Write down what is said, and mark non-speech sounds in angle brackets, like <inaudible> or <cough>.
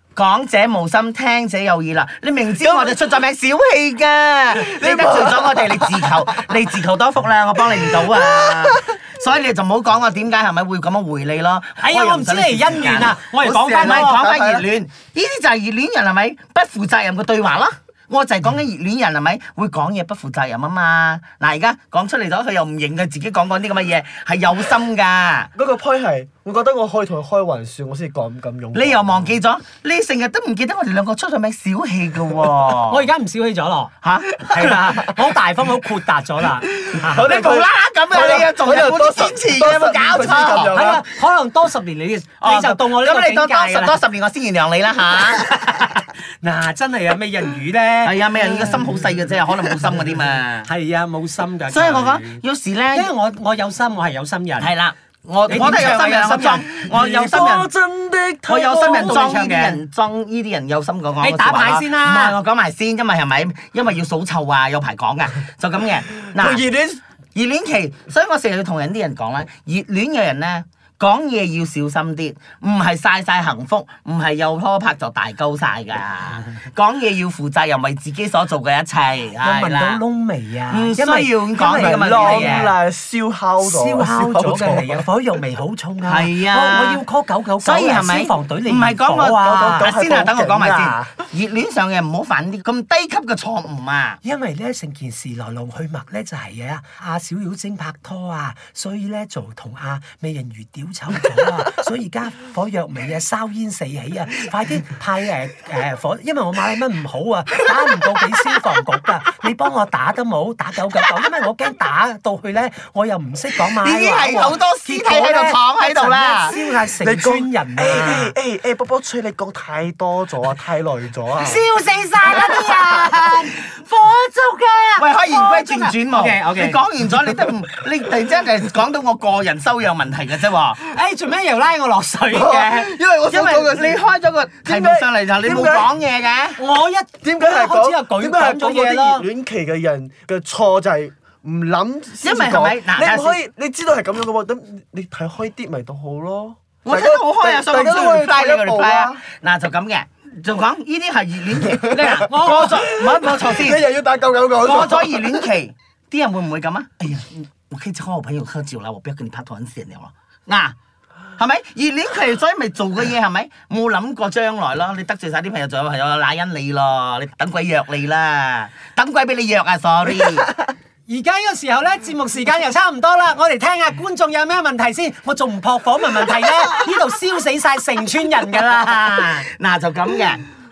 講者無心，聽者有意啦。你明知我哋出咗名小氣㗎，你得罪咗我哋，你自求你自求多福啦，我幫你唔到啊。所以你就唔好講我點解係咪會咁樣回你咯。哎呀又我唔知想你係恩怨啊我時係間講返唔係我講翻熱戀，呢啲就係熱戀人係咪不負責任嘅對話啦？我就係講緊熱戀人係咪會講嘢不負責任啊嘛？嗱，而家講出嚟咗，佢又唔認佢自己講過啲咁嘅嘢係有心㗎。嗰個 point 係，我覺得我可以同佢開玩笑，我先講咁勇。你又忘記咗？你成日都唔記得我哋兩個出咗名小氣嘅喎、我而家唔小氣咗咯，嚇係啦，我好大方，好豁達咗啦。啊好你無啦啦咁係嘅，啦你又仲我又有多冇十堅持嘅？有冇多十年搞佢先咁錯樣？係啦，可能多十年你你就到我呢個咁境你多界多十啦 <laughs> 多。十年，我先原諒 <laughs> 你啦吓，嗱，真係啊，美人魚咧， <laughs> 係啊，咩人？你個心好細嘅啫，可能冇心嗰啲嘛。係啊，冇心㗎。所以我佢講，有時咧因為我我有心，我係有心人。係啦，我我都你點有唱心人，啊有我心裝人我有心人我。真的我有心人裝裝呢啲嘅人裝呢啲人有心講講。你打牌先啦唔係我講埋先，因為係咪？因為要數臭啊，有排講嘅，就咁嘅。嗱，佢熱戀熱戀期，所以我成日要同人啲人講咧，熱戀嘅人咧講嘢要小心啲，唔係晒晒幸福，唔係有拖拍就大鳩晒 <laughs> 㗎。講嘢要負責任，為自己所做嘅一切。我係聞啦到窿味啊，唔因為需要咁講因為㗎嘛咪呢啲窿浪嘢啦，燒烤咗，燒烤咗嘅嚟啊，火藥味好重啊！係啊我我要 call 九九所以九係啊，咪？消防隊嚟唔係講我火啊！係啊先啊，報警等我講埋啊先。熱戀上嘅唔好犯啲咁低級嘅錯誤啊！因為咧成件事來龍去脈咧就係啊，阿小妖精拍拖啊，所以咧就同阿美人魚屌臭咗 <laughs> 啊，所以而家火藥味啊，硝煙四起啊，快啲派誒誒火，因為我馬禮蚊唔好啊，打唔到俾消防局噶，你幫我打得冇？打九九九，因為我驚打到去咧，我又唔識講馬已來經話喎係好多屍體喺度躺喺度啦哎結果呢一陣咧燒晒成村人啊！誒誒誒，波波吹，你講太多咗啊，太耐咗啊！燒死晒啦 <laughs> 啲人，火燭啊！喂，可以言歸正傳喎。 OK，OK 你講完咗，你都 <laughs> 唔，你突然之間就係講到我個人修養問題嘅啫喎。誒做咩又拉我落水嘅？因為我因想為講嘅你開咗個題目上嚟就你冇講嘢嘅。我一點解係開始啊又舉講？點解係講咗講嘢嗰咯啲熱？戀期嘅人嘅錯就係唔諗先因為係講咪嗱你唔可以，你知道係咁樣嘅喎，咁你睇開啲咪都好咯。我真係好開啊！所大以我家需都要可以 reply 呢個退一步 reply 啊啊！嗱就咁嘅，就講呢啲係熱戀 <laughs> 期。你嗱，過咗冇冇 <laughs> 錯你先。又要打九九九過咗熱戀 <laughs> 期，啲人會唔會咁啊？哎呀，我可以和我朋友喝酒啦，我不要跟你拍拖，很閒聊啦。嗱、啊係咪熱戀期，所以咪做嘅嘢係 <laughs> 咪冇諗過將來咯？你得罪晒啲朋友，仲有朋友賴因你咯，你等鬼約你啦，等鬼俾你約啊！sorry， <laughs> 而家呢個時候呢，節目時間又差唔多啦，我哋聽下觀眾有咩問題先。我仲唔撲火問問題 <laughs> 呢？呢度燒死晒成村人㗎啦！嗱就咁嘅，